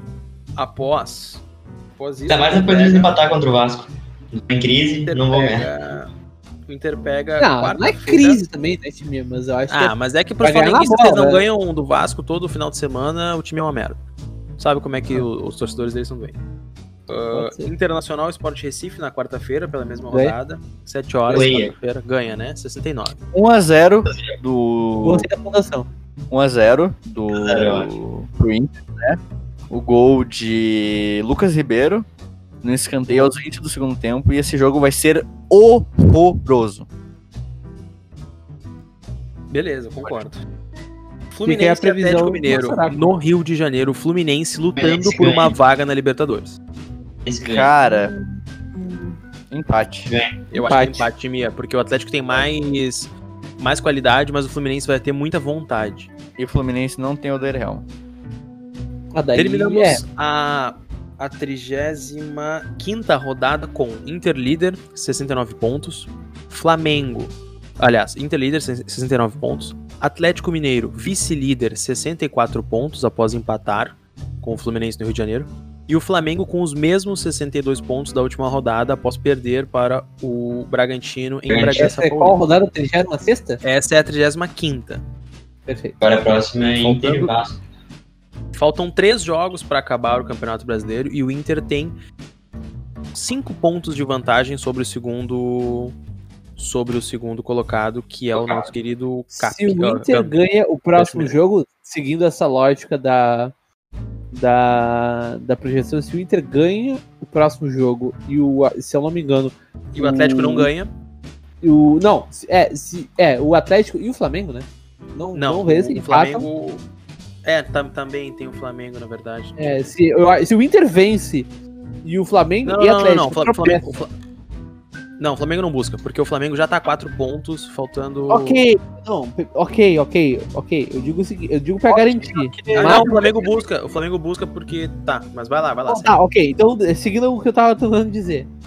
Após, após isso... Ainda mais depois de eles pega- empatar contra o Vasco. Em o crise, Inter não vão ganhar. pega- O Inter pega Não, não é crise também, né, time? Mas eu acho Ah, que. mas é que pros na flamenguistas que eles não né? ganham do Vasco todo final de semana, o time é uma merda. Sabe como é que o- os torcedores deles são doentes. Ser. Internacional Sport Recife na quarta-feira, pela mesma Ganha. rodada. 7 horas, Ganha. quarta-feira. Ganha, né? 69. 1x0 do. Gostei da fundação. 1x0 do. 1 a 0, eu pro Inter, né? O gol de Lucas Ribeiro no escanteio aos 20 do segundo tempo. E esse jogo vai ser horroroso. Beleza, concordo. Fluminense e previsão Atlético do Mineiro, no Rio de Janeiro. Fluminense lutando Fluminense por uma vaga na Libertadores. Ganha. Cara, empate. Eu acho que Empate. é empate, Mia, porque o Atlético tem mais, mais qualidade, mas o Fluminense vai ter muita vontade. E o Fluminense não tem o Derreal. Ah, daí Terminamos é. a, a 35 rodada com Inter líder, 69 pontos. Flamengo, aliás, Inter líder, 69 pontos. Atlético Mineiro, vice-líder, 64 pontos após empatar com o Fluminense no Rio de Janeiro. E o Flamengo com os mesmos 62 pontos da última rodada após perder para o Bragantino em Bragantino. Bragança Essa é qual rodada? 36? Essa é a 35 Perfeito. Agora a próxima é Inter e Vasco. Faltam três jogos para acabar o Campeonato Brasileiro e o Inter tem cinco pontos de vantagem sobre o segundo sobre o segundo colocado, que é o nosso querido Cap. Se o Inter ganha o próximo jogo, seguindo essa lógica da, da, da projeção, se o Inter ganha o próximo jogo e o, se eu não me engano, E o Atlético não ganha. o não, é, se, é o Atlético e o Flamengo, né? Não, Não, não o empatam. Flamengo. É, tam- também tem o Flamengo, na verdade. É, se, eu- se o Inter vence e o Flamengo Não, e não, não, Atlético não. Tropeçam- Flamengo, o Fla- Não, o Flamengo não busca, porque o Flamengo já tá a 4 pontos, faltando. Ok, não, ok, ok, ok. Eu digo o seguinte, eu digo pra garantir. Ah, não, o Flamengo busca. O Flamengo busca porque. Tá, mas vai lá, vai lá. Ah, ok. Então, seguindo o que eu tava tentando dizer.